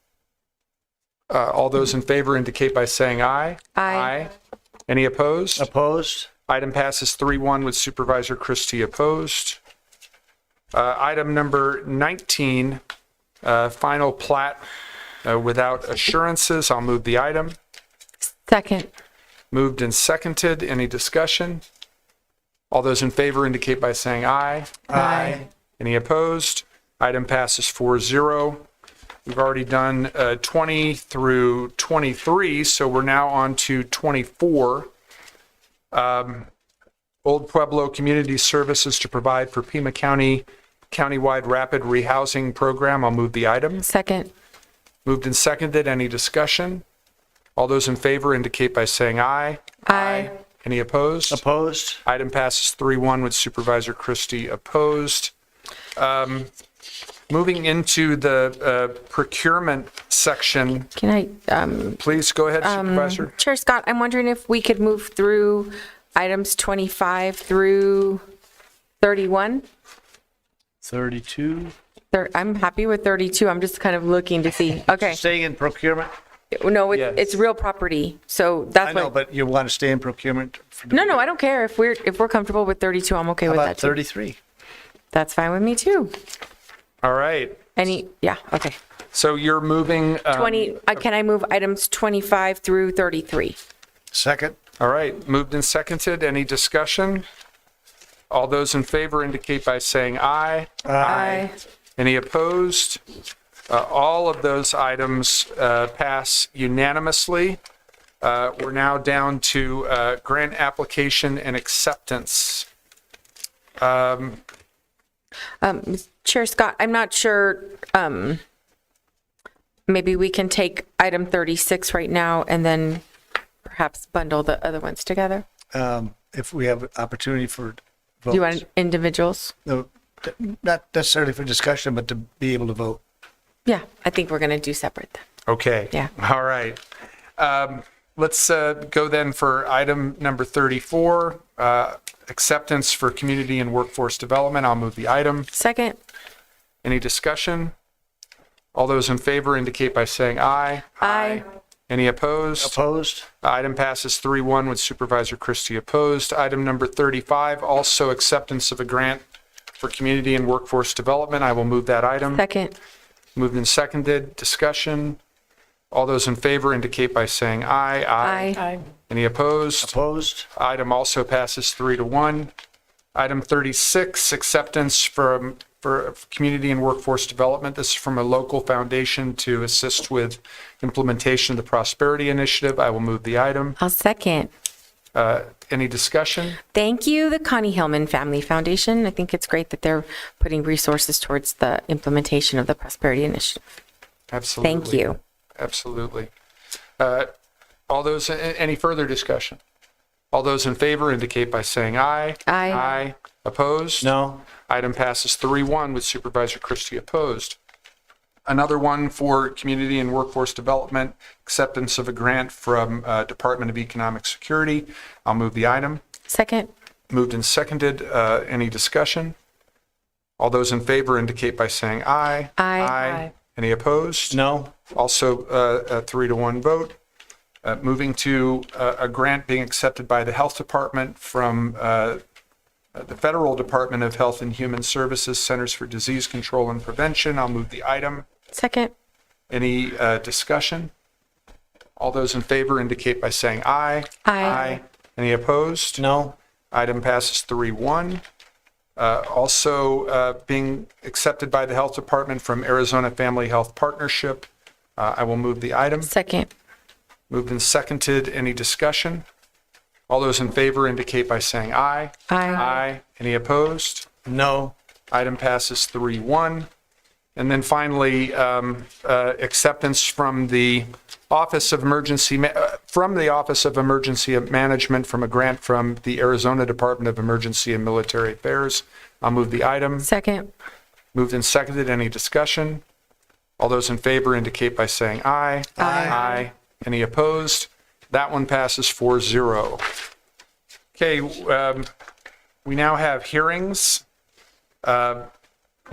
Uh, All those in favor indicate by saying aye. Aye. Any opposed? Opposed? Item passes 3-1 with Supervisor Christie opposed. Uh, Item number 19, uh, final plat uh, without assurances. I'll move the item. Second. Moved and seconded. Any discussion? All those in favor indicate by saying aye. Aye. Any opposed? Item passes 4-0. We've already done uh, 20 through 23, so we're now on to 24. Um, Old Pueblo Community Services to provide for Pima County countywide rapid rehousing program. I'll move the item. Second. Moved and seconded. Any discussion? All those in favor indicate by saying aye. Aye. Any opposed? Opposed? Item passes 3-1 with Supervisor Christie opposed. Um, Moving into the uh, procurement section, Can I, um, please go ahead Supervisor. Chair Scott, I'm wondering if we could move through items 25 through 31? 32. Thir- I'm happy with 32. I'm just kind of looking to see. Okay. Staying in procurement? No, it- Yes. it's real property. So I that's know, what. but you want to stay in procurement? for the- No, no, I don't care. If we're, if we're comfortable with 32, I'm okay How with about that too. 33? That's fine with me too. All right, Any, yeah, okay. so you're moving. um, 20, uh, can I move items 25 through 33? Second? All right, moved and seconded. Any discussion? All those in favor indicate by saying aye. Aye. Any opposed? Uh, All of those items uh, pass unanimously. Uh, We're now down to uh, grant application and acceptance. Chair Scott, I'm not sure, um, maybe we can take item 36 right now and then perhaps bundle the other ones together? Um, If we have opportunity for Do you want votes? individuals? No, th- Not necessarily for discussion, but to be able to vote. Yeah, I think we're going to do separate then. Okay. Yeah. All right. Um, Let's uh, go then for item number 34, uh, acceptance for community and workforce development. I'll move the item. Second, Any discussion? All those in favor indicate by saying aye. Aye. Any opposed? Opposed? Item passes 3-1 with Supervisor Christie opposed. Item number 35, also acceptance of a grant for community and workforce development. I will move that item. second, Moved and seconded. Discussion. All those in favor indicate by saying aye. aye. Any opposed? Opposed? Item also passes three to one. Item 36, acceptance from, for community and workforce development. This is from a local foundation to assist with implementation of the Prosperity Initiative. I will move the item. I'll second. Uh, Any discussion? Thank you, the Connie Hillman Family Foundation. I think it's great that they're putting resources towards the implementation of the Prosperity Initiative. Absolutely. Thank you. Absolutely. Uh, All those, a- a- any further discussion? All those in favor indicate by saying aye. Aye. Aye. Opposed? No? Item passes 3-1 with Supervisor Christie opposed. Another one for Community and Workforce Development, acceptance of a grant from uh, Department of Economic Security. I'll move the item. Second, Moved and seconded. Uh, Any discussion? All those in favor indicate by saying aye. Aye. Aye. Any opposed? No? Also, uh, a three to one vote. Uh, Moving to uh, a grant being accepted by the Health Department from uh, the Federal Department of Health and Human Services Centers for Disease Control and Prevention. I'll move the item. second, Any uh, discussion? All those in favor indicate by saying aye. Aye. Any opposed? No? Item passes 3-1. Uh, Also uh, being accepted by the Health Department from Arizona Family Health Partnership. Uh, I will move the item. second, Moved and seconded. Any discussion? All those in favor indicate by saying aye. Aye. Aye. Any opposed? No? Item passes 3-1. And then finally, um, uh, acceptance from the Office of Emergency, Ma- uh, from the Office of Emergency Management from a grant from the Arizona Department of Emergency and Military Affairs. I'll move the item. second, Moved and seconded. Any discussion? All those in favor indicate by saying aye. Aye. Aye. Any opposed? That one passes 4-0. Okay, um, we now have hearings. Uh,